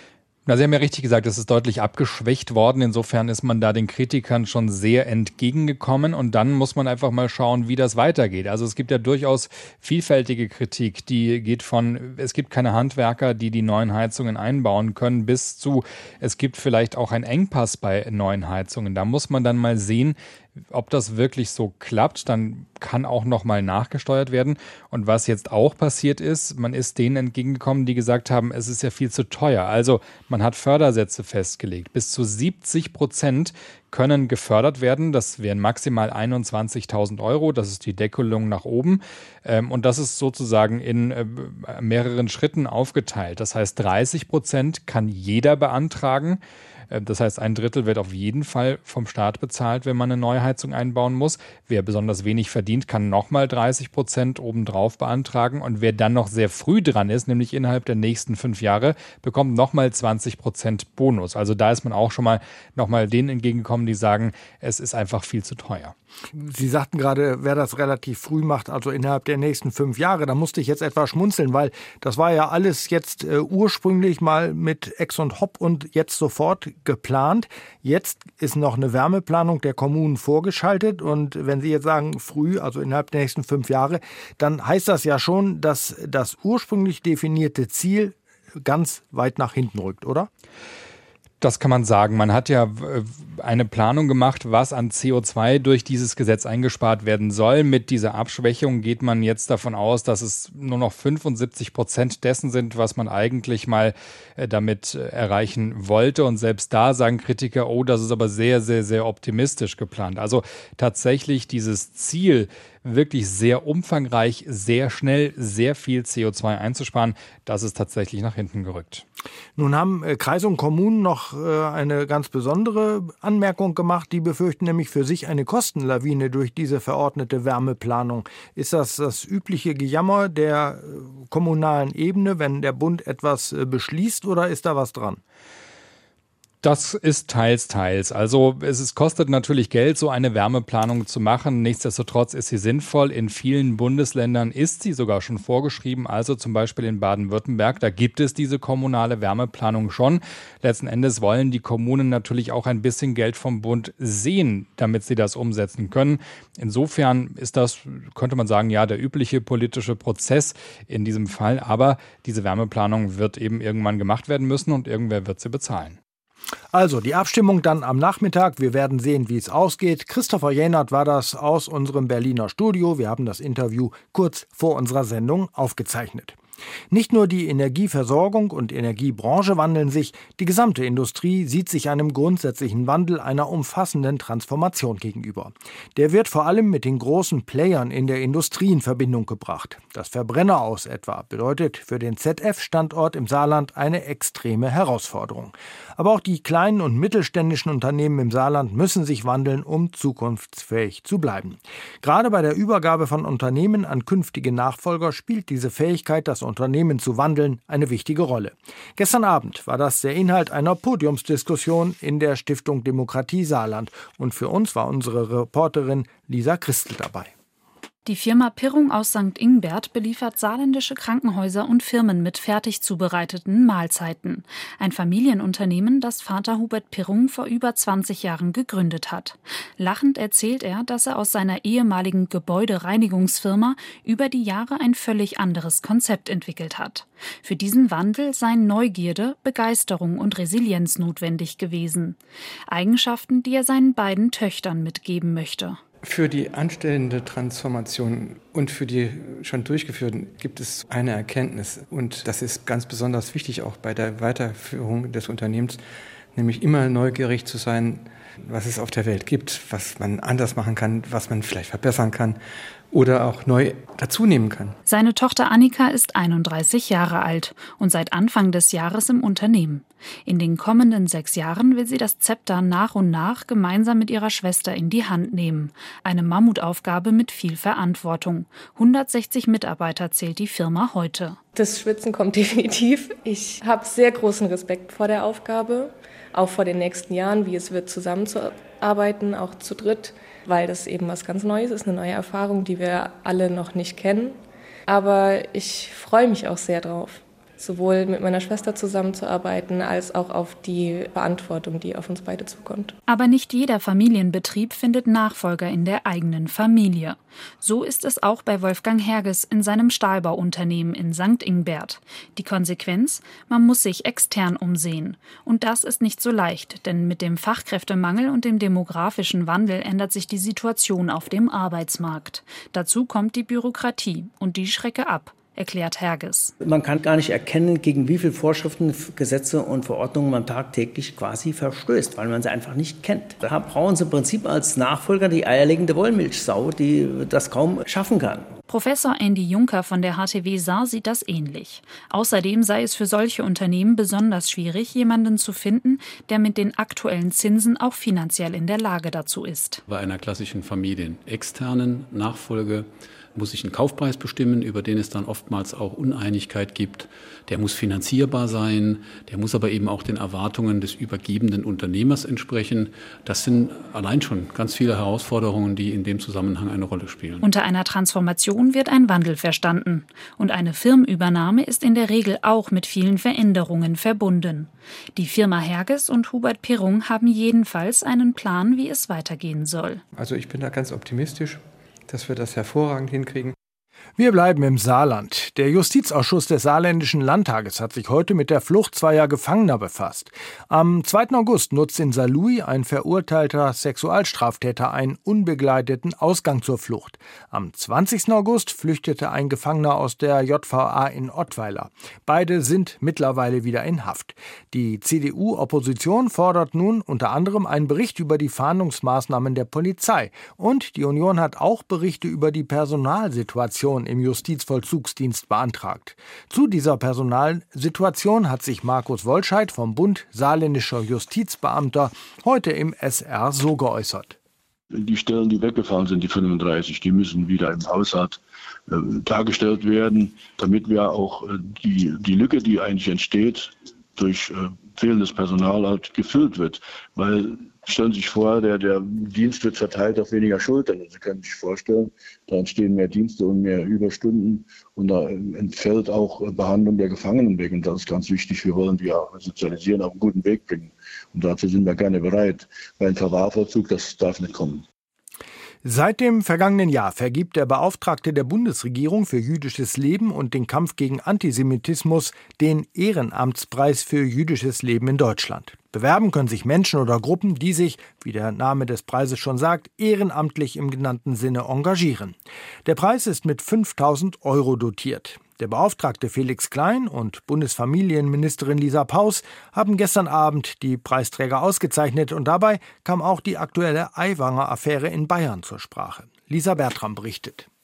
Na, Sie haben ja richtig gesagt, es ist deutlich abgeschwächt worden. Insofern ist man da den Kritikern schon sehr entgegengekommen. Und dann muss man einfach mal schauen, wie das weitergeht. Also es gibt ja durchaus vielfältige Kritik. Die geht von, es gibt keine Handwerker, die die neuen Heizungen einbauen können, bis zu, es gibt vielleicht auch einen Engpass bei neuen Heizungen. Da muss man dann mal sehen, ob das wirklich so klappt, dann kann auch nochmal nachgesteuert werden. Und was jetzt auch passiert ist, man ist denen entgegengekommen, die gesagt haben, es ist ja viel zu teuer. Also man hat Fördersätze festgelegt. Bis zu 70 Prozent können gefördert werden. Das wären maximal 21.000 Euro. Das ist die Deckelung nach oben. Ähm, und das ist sozusagen in äh, mehreren Schritten aufgeteilt. Das heißt, 30 Prozent kann jeder beantragen. Äh, das heißt, ein Drittel wird auf jeden Fall vom Staat bezahlt, wenn man eine Neuheizung einbauen muss. Wer besonders wenig verdient, kann nochmal 30 Prozent obendrauf beantragen. Und wer dann noch sehr früh dran ist, nämlich innerhalb der nächsten fünf Jahre, bekommt nochmal 20 Prozent Bonus. Also da ist man auch schon mal nochmal denen entgegengekommen, die sagen, es ist einfach viel zu teuer. Sie sagten gerade, wer das relativ früh macht, also innerhalb der nächsten fünf Jahre, da musste ich jetzt etwas schmunzeln, weil das war ja alles jetzt äh, ursprünglich mal mit Ex und Hop und jetzt sofort geplant. Jetzt ist noch eine Wärmeplanung der Kommunen vorgeschaltet und wenn Sie jetzt sagen früh, also innerhalb der nächsten fünf Jahre, dann heißt das ja schon, dass das ursprünglich definierte Ziel ganz weit nach hinten rückt, oder? Das kann man sagen. Man hat ja äh, eine Planung gemacht, was an CO2 durch dieses Gesetz eingespart werden soll. Mit dieser Abschwächung geht man jetzt davon aus, dass es nur noch 75 Prozent dessen sind, was man eigentlich mal äh, damit äh, erreichen wollte. Und selbst da sagen Kritiker, oh, das ist aber sehr, sehr, sehr optimistisch geplant. Also tatsächlich dieses Ziel, wirklich sehr umfangreich, sehr schnell, sehr viel CO2 einzusparen. Das ist tatsächlich nach hinten gerückt. Nun haben äh, Kreise und Kommunen noch äh, eine ganz besondere Anmerkung gemacht. Die befürchten nämlich für sich eine Kostenlawine durch diese verordnete Wärmeplanung. Ist das das übliche Gejammer der äh, kommunalen Ebene, wenn der Bund etwas beschließt, oder ist da was dran? Das ist teils, teils. Also es ist, kostet natürlich Geld, so eine Wärmeplanung zu machen. Nichtsdestotrotz ist sie sinnvoll. In vielen Bundesländern ist sie sogar schon vorgeschrieben. Also zum Beispiel in Baden-Württemberg, da gibt es diese kommunale Wärmeplanung schon. Letzten Endes wollen die Kommunen natürlich auch ein bisschen Geld vom Bund sehen, damit sie das umsetzen können. Insofern ist das, könnte man sagen, ja, der übliche politische Prozess in diesem Fall. Aber diese Wärmeplanung wird eben irgendwann gemacht werden müssen und irgendwer wird sie bezahlen. Also die Abstimmung dann am Nachmittag. Wir werden sehen, wie es ausgeht. Christopher Jenert war das aus unserem Berliner Studio. Wir haben das Interview kurz vor unserer Sendung aufgezeichnet. Nicht nur die Energieversorgung und Energiebranche wandeln sich, die gesamte Industrie sieht sich einem grundsätzlichen Wandel einer umfassenden Transformation gegenüber. Der wird vor allem mit den großen Playern in der Industrie in Verbindung gebracht. Das Verbrenner aus etwa bedeutet für den ZF-Standort im Saarland eine extreme Herausforderung. Aber auch die kleinen und mittelständischen Unternehmen im Saarland müssen sich wandeln, um zukunftsfähig zu bleiben. Gerade bei der Übergabe von Unternehmen an künftige Nachfolger spielt diese Fähigkeit, das Unternehmen zu wandeln, eine wichtige Rolle. Gestern Abend war das der Inhalt einer Podiumsdiskussion in der Stiftung Demokratie Saarland und für uns war unsere Reporterin Lisa Christel dabei. Die Firma Pirrung aus St. Ingbert beliefert saarländische Krankenhäuser und Firmen mit fertig zubereiteten Mahlzeiten. Ein Familienunternehmen, das Vater Hubert Pirrung vor über 20 Jahren gegründet hat. Lachend erzählt er, dass er aus seiner ehemaligen Gebäudereinigungsfirma über die Jahre ein völlig anderes Konzept entwickelt hat. Für diesen Wandel seien Neugierde, Begeisterung und Resilienz notwendig gewesen. Eigenschaften, die er seinen beiden Töchtern mitgeben möchte. Für die anstellende Transformation und für die schon durchgeführten gibt es eine Erkenntnis. Und das ist ganz besonders wichtig auch bei der Weiterführung des Unternehmens, nämlich immer neugierig zu sein, was es auf der Welt gibt, was man anders machen kann, was man vielleicht verbessern kann oder auch neu dazunehmen kann. Seine Tochter Annika ist 31 Jahre alt und seit Anfang des Jahres im Unternehmen. In den kommenden sechs Jahren will sie das Zepter nach und nach gemeinsam mit ihrer Schwester in die Hand nehmen. Eine Mammutaufgabe mit viel Verantwortung. 160 Mitarbeiter zählt die Firma heute. Das Schwitzen kommt definitiv. Ich habe sehr großen Respekt vor der Aufgabe, auch vor den nächsten Jahren, wie es wird, zusammenzuarbeiten, auch zu dritt weil das eben was ganz Neues ist, eine neue Erfahrung, die wir alle noch nicht kennen. Aber ich freue mich auch sehr drauf sowohl mit meiner Schwester zusammenzuarbeiten, als auch auf die Verantwortung, die auf uns beide zukommt. Aber nicht jeder Familienbetrieb findet Nachfolger in der eigenen Familie. So ist es auch bei Wolfgang Herges in seinem Stahlbauunternehmen in St. Ingbert. Die Konsequenz? Man muss sich extern umsehen. Und das ist nicht so leicht, denn mit dem Fachkräftemangel und dem demografischen Wandel ändert sich die Situation auf dem Arbeitsmarkt. Dazu kommt die Bürokratie und die schrecke ab erklärt Herges. Man kann gar nicht erkennen, gegen wie viele Vorschriften, Gesetze und Verordnungen man tagtäglich quasi verstößt, weil man sie einfach nicht kennt. Da brauchen sie im Prinzip als Nachfolger die eierlegende Wollmilchsau, die das kaum schaffen kann. Professor Andy Juncker von der HTW Saar sieht das ähnlich. Außerdem sei es für solche Unternehmen besonders schwierig, jemanden zu finden, der mit den aktuellen Zinsen auch finanziell in der Lage dazu ist. Bei einer klassischen familienexternen Nachfolge muss sich einen Kaufpreis bestimmen, über den es dann oftmals auch Uneinigkeit gibt. Der muss finanzierbar sein, der muss aber eben auch den Erwartungen des übergebenden Unternehmers entsprechen. Das sind allein schon ganz viele Herausforderungen, die in dem Zusammenhang eine Rolle spielen. Unter einer Transformation wird ein Wandel verstanden. Und eine Firmenübernahme ist in der Regel auch mit vielen Veränderungen verbunden. Die Firma Herges und Hubert Pirung haben jedenfalls einen Plan, wie es weitergehen soll. Also ich bin da ganz optimistisch dass wir das hervorragend hinkriegen. Wir bleiben im Saarland. Der Justizausschuss des Saarländischen Landtages hat sich heute mit der Flucht zweier Gefangener befasst. Am 2. August nutzt in Saarlouis ein verurteilter Sexualstraftäter einen unbegleiteten Ausgang zur Flucht. Am 20. August flüchtete ein Gefangener aus der JVA in Ottweiler. Beide sind mittlerweile wieder in Haft. Die CDU-Opposition fordert nun unter anderem einen Bericht über die Fahndungsmaßnahmen der Polizei. Und die Union hat auch Berichte über die Personalsituation im Justizvollzugsdienst beantragt. Zu dieser Personalsituation hat sich Markus Wolscheid vom Bund Saarländischer Justizbeamter heute im SR so geäußert. Die Stellen, die weggefallen sind, die 35, die müssen wieder im Haushalt äh, dargestellt werden, damit wir auch äh, die, die Lücke, die eigentlich entsteht, durch äh, fehlendes Personal halt gefüllt wird. Weil stellen Sie sich vor, der, der Dienst wird verteilt auf weniger Schultern. Sie können sich vorstellen, da entstehen mehr Dienste und mehr Überstunden und da entfällt auch Behandlung der Gefangenen weg. Und das ist ganz wichtig. Wir wollen die auch sozialisieren, auf einen guten Weg bringen. Und dazu sind wir gerne bereit. Weil ein Verwahrvollzug, das darf nicht kommen. Seit dem vergangenen Jahr vergibt der Beauftragte der Bundesregierung für jüdisches Leben und den Kampf gegen Antisemitismus den Ehrenamtspreis für jüdisches Leben in Deutschland. Bewerben können sich Menschen oder Gruppen, die sich, wie der Name des Preises schon sagt, ehrenamtlich im genannten Sinne engagieren. Der Preis ist mit 5000 Euro dotiert. Der Beauftragte Felix Klein und Bundesfamilienministerin Lisa Paus haben gestern Abend die Preisträger ausgezeichnet und dabei kam auch die aktuelle Aiwanger-Affäre in Bayern zur Sprache. Lisa Bertram berichtet.